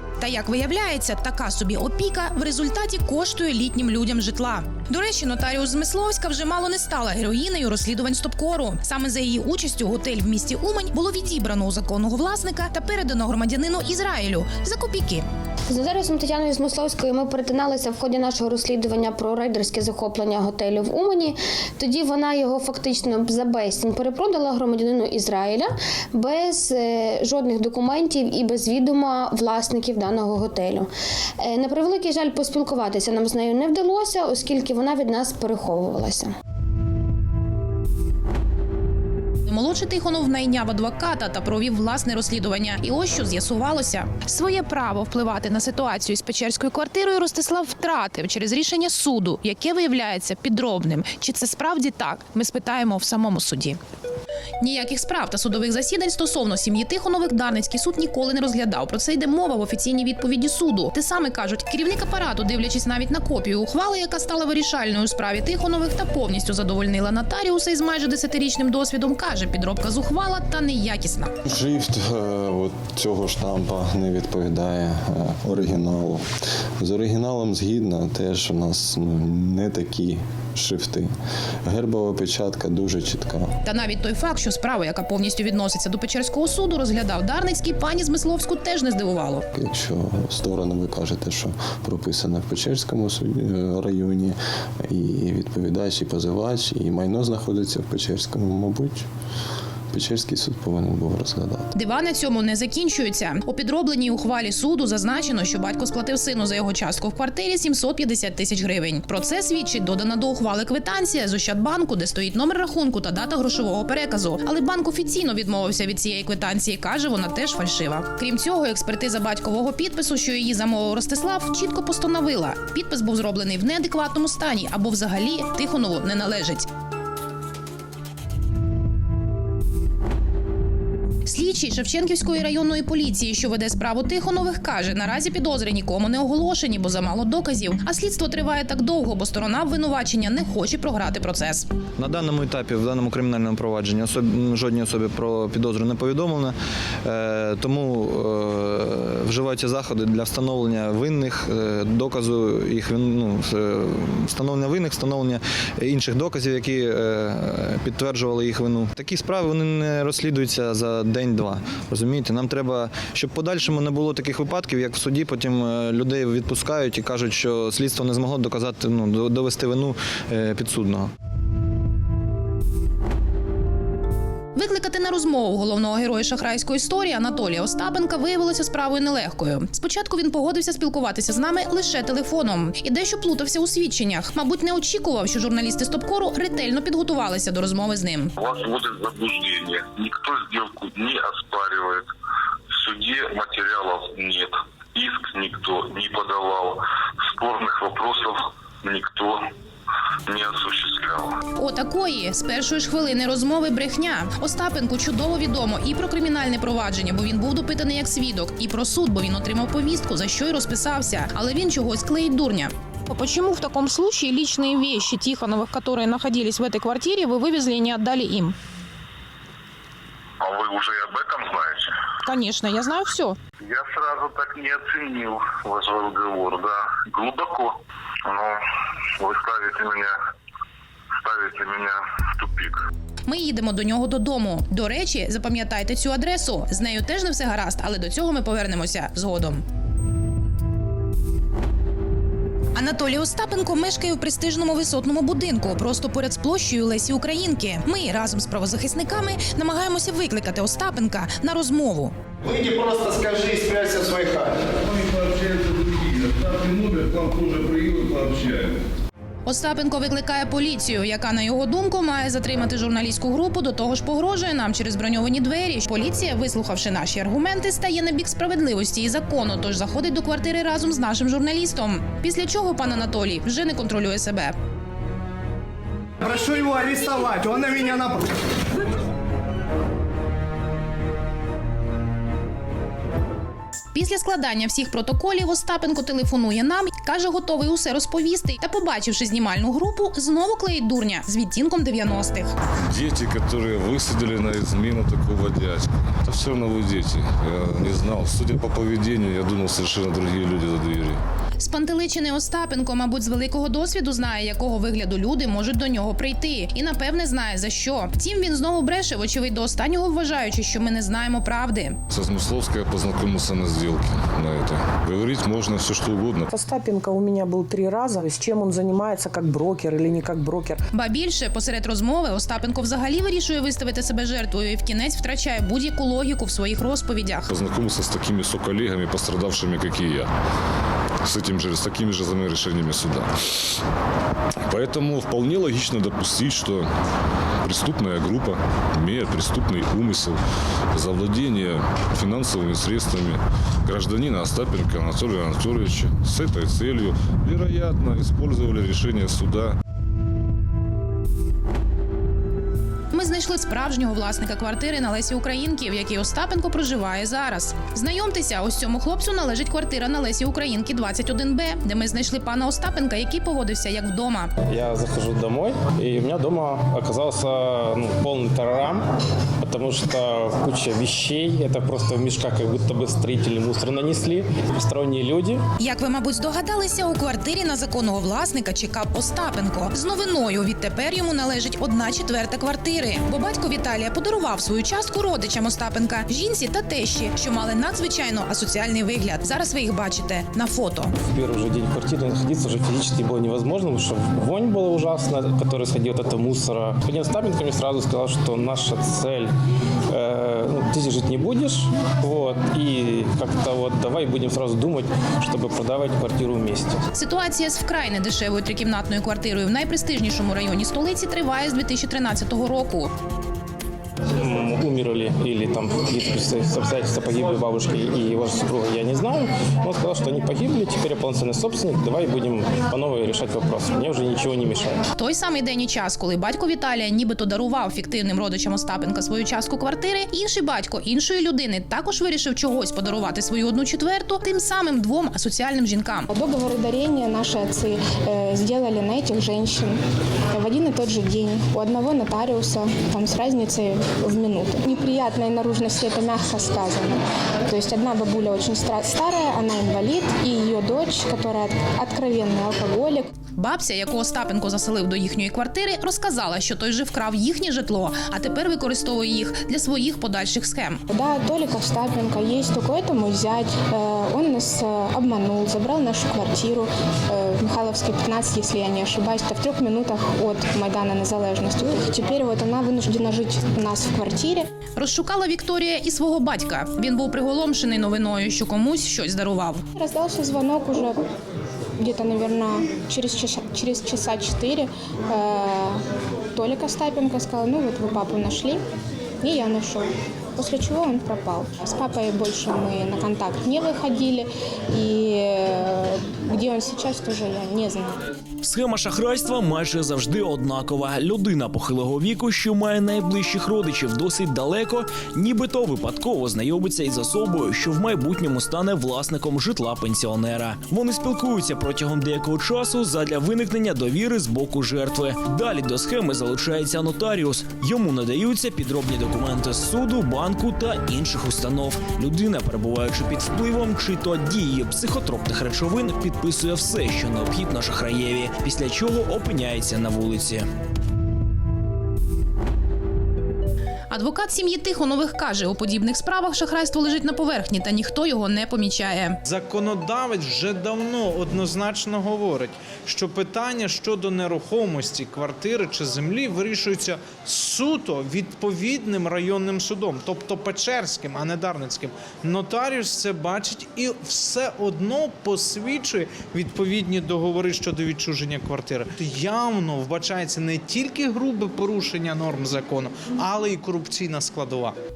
Та як виявляється, така собі опіка в результаті коштує літнім людям житла. До речі, нотаріус Змисловська вже мало не стала героїнею розслідувань стопкору. Саме за її участю готель в місті Умань було відібрано у законного власника та передано громадянину Ізраїлю за копійки. З нотаріусом Тетяною Змисловською ми перетиналися в ході нашого розслідування про рейдерське захоплення готелю в Умані. Тоді вона його фактично за безцінь перепродала громадянину Ізраїля без е, жодних документів і без відома власників даного готелю. Е, на превеликий жаль, поспілкуватися нам з нею не вдалося, оскільки вона від нас переховувалася. Молодший Тихонов найняв адвоката та провів власне розслідування. І ось що з'ясувалося. Своє право впливати на ситуацію з Печерською квартирою Ростислав втратив через рішення суду, яке виявляється підробним. Чи це справді так? Ми спитаємо в самому суді. Ніяких справ та судових засідань стосовно сім'ї Тихонових Дарницький суд ніколи не розглядав. Про це йде мова в офіційній відповіді суду. Те саме кажуть, керівник апарату, дивлячись навіть на копію ухвали, яка стала вирішальною у справі Тихонових та повністю задовольнила нотаріуса із майже десятирічним досвідом, каже, підробка зухвала та неякісна. Шрифт е, от цього штампа не відповідає е, оригіналу. З оригіналом згідно, теж у нас ну, не такі шрифти. Гербова печатка дуже чітка. Та навіть той факт, що справа, яка повністю відноситься до Печерського суду, розглядав Дарницький, пані Змисловську теж не здивувало. Якщо сторони ви кажете, що прописано в Печерському е, районі, і відповідач, і позивач, і майно знаходиться в Печерському, мабуть, Печерський суд повинен був розглядати. Дива на цьому не закінчуються. У підробленій ухвалі суду зазначено, що батько сплатив сину за його частку в квартирі 750 тисяч гривень. Про це свідчить додана до ухвали квитанція з Ощадбанку, де стоїть номер рахунку та дата грошового переказу. Але банк офіційно відмовився від цієї квитанції. каже, вона теж фальшива. Крім цього, експертиза батькового підпису, що її замовив Ростислав, чітко постановила: підпис був зроблений в неадекватному стані або взагалі Тихонову не належить. Слідчий Шевченківської районної поліції, що веде справу Тихонових, каже: наразі підозри нікому не оголошені, бо замало доказів. А слідство триває так довго, бо сторона обвинувачення не хоче програти процес. На даному етапі, в даному кримінальному провадженні, жодній особі про підозру не повідомлено, е, тому е, вживаються заходи для встановлення винних, е, доказу їх ну, встановлення винних, встановлення інших доказів, які підтверджували їх вину. Такі справи вони не розслідуються за день-два. Розумієте, нам треба, щоб подальшому не було таких випадків, як в суді. Потім е, людей відпускають і кажуть, що слідство не змогло доказати, ну довести вину е, підсудного. Розмову головного героя шахрайської історії Анатолія Остапенка виявилося справою нелегкою. Спочатку він погодився спілкуватися з нами лише телефоном і дещо плутався у свідченнях. Мабуть, не очікував, що журналісти Стопкору ретельно підготувалися до розмови з ним. Вас вводят в заблуждение. Никто сделку не оспаривает. В суде материалов нет. Иск никто не подавал. Якої з першої ж хвилини розмови брехня Остапенку чудово відомо і про кримінальне провадження, бо він був допитаний як свідок, і про суд, бо він отримав повістку, за що й розписався. Але він чогось клеїть дурня. Почему в таком случае личные вещи Тихоновых, которые находились в этой квартире, вы вывезли и не отдали им? А вы уже об этом знаете? Конечно, я знаю все. Я сразу так не оценил ваш разговор, да. Глубоко. Но вы ставите меня ставите меня в тупик. Ми їдемо до нього додому. До речі, запам'ятайте цю адресу. З нею теж не все гаразд, але до цього ми повернемося згодом. Анатолій Остапенко мешкає в престижному висотному будинку, просто поряд з площею Лесі Українки. Ми разом з правозахисниками намагаємося викликати Остапенка на розмову. Выйди просто скажи спрячься в своей хате. вами пообщаются другие. Оставьте номер, к вам тоже приедут, пообщаемся. Остапенко викликає поліцію, яка на його думку має затримати журналістську групу. До того ж погрожує нам через броньовані двері. Поліція, вислухавши наші аргументи, стає на бік справедливості і закону. Тож заходить до квартири разом з нашим журналістом. Після чого пан Анатолій вже не контролює себе. Прошу його арестувати, він на мене напал. Після складання всіх протоколів Остапенко телефонує нам, каже, готовий усе розповісти. Та, побачивши знімальну групу, знову клеїть дурня з відтінком 90-х. Діти, які висадили на зміну такого дядька. Це все нові діти. Я не знав. Судя по поведінню, я думав, совершенно другі люди за двері. Спантеличений Остапенко, мабуть, з великого досвіду знає, якого вигляду люди можуть до нього прийти, і напевне знає за що. Втім, він знову бреше, вочевидь, до останнього вважаючи, що ми не знаємо правди. Сазмисловська я познайомився не з сделке на это. Говорить можно все, что угодно. Остапенко у меня был три раза. С чем он занимается, как брокер или не как брокер. Ба більше посеред розмови Остапенко взагалі вирішує виставити себе жертвою і в кінець втрачає будь-яку логіку в своїх розповідях. Познакомился с такими соколегами, пострадавшими, как и я. С, этим же, с такими же решениями суда. Поэтому вполне логично допустить, что преступная группа имеет преступный умысел завладение финансовыми средствами гражданина Остапенко Анатолия Анатольевича с этой целью, вероятно, использовали решение суда справжнього власника квартири на Лесі Українки, в якій Остапенко проживає зараз. Знайомтеся, ось цьому хлопцю належить квартира на Лесі Українки 21Б, де ми знайшли пана Остапенка, який поводився як вдома. Я захожу домой, і у мене вдома оказався ну, повний тарарам, потому что куча вещей, это просто в мішках, як будто бы строители мусор нанесли, посторонні люди. Як ви, мабуть, здогадалися, у квартирі на законного власника чекав Остапенко з новиною. Відтепер йому належить одна четверта квартири. Бо батько Віталія подарував свою частку родичам Остапенка, жінці та тещі, що мали надзвичайно асоціальний вигляд. Зараз ви їх бачите на фото. В перший же день квартири знаходитися вже фізично було невозможно, тому що вонь була ужасна, яка сходила від мусора. Господин Остапенко мені одразу сказав, що наша цель э, ну, ты здесь жить не будешь, вот, и как-то вот давай будем сразу думать, чтобы продавать квартиру вместе. Ситуація з вкрай недешевою трикімнатною квартирою в найпрестижнішому районі столиці триває з 2013 року умерли или там обстоятельства погибли бабушки и его супруга, я не знаю. Он сказал, что они погибли, теперь я полноценный собственник, давай будем по новой решать вопрос. Мне вже нічого не мішає. Той самий день і час, коли батько Віталія нібито дарував фіктивним родичам Остапенка свою частку квартири, інший батько іншої людини також вирішив чогось подарувати свою одну четверту тим самим двом асоціальним жінкам. До благодарення наші отці е, зробили на цих жінок в один і той же день. У одного нотаріуса там з різницею в минуту. Неприятной наружности это мягко сказано. То есть одна бабуля очень старая, она инвалид, и ее дочь, которая откровенный алкоголик. Бабця, яку Остапенко заселив до їхньої квартири, розказала, що той же вкрав їхнє житло, а тепер використовує їх для своїх подальших схем. Да, Толик Остапенко є такий-то мій зять. Е, Він нас е, обманув, забрав нашу квартиру е, в Михайловській 15, якщо я не ошибаюсь, та в трьох минутах від Майдана Незалежності. Тепер от вона винуждена жити у нас в квартирі. Розшукала Вікторія і свого батька. Він був приголомшений новиною, що комусь щось дарував. Роздався дзвонок уже где-то, наверное, через часа, через часа четыре э, Толика Стапенко сказал, ну вот вы папу нашли, и я нашел. После чего он пропал. С папой больше мы на контакт не выходили, и э, где он сейчас, тоже я не знаю. Схема шахрайства майже завжди однакова. Людина похилого віку, що має найближчих родичів досить далеко, нібито випадково знайомиться із особою, що в майбутньому стане власником житла пенсіонера. Вони спілкуються протягом деякого часу задля виникнення довіри з боку жертви. Далі до схеми залучається нотаріус. Йому надаються підробні документи з суду, банку та інших установ. Людина, перебуваючи під впливом чи то дії психотропних речовин, підписує все, що необхідно шахраєві, після чого опиняється на вулиці. Адвокат сім'ї Тихонових каже, у подібних справах шахрайство лежить на поверхні, та ніхто його не помічає. Законодавець вже давно однозначно говорить, що питання щодо нерухомості, квартири чи землі вирішуються суто відповідним районним судом, тобто Печерським, а не Дарницьким. Нотаріус це бачить і все одно посвідчує відповідні договори щодо відчуження квартири. Явно вбачається не тільки грубе порушення норм закону, але й корупційна складова.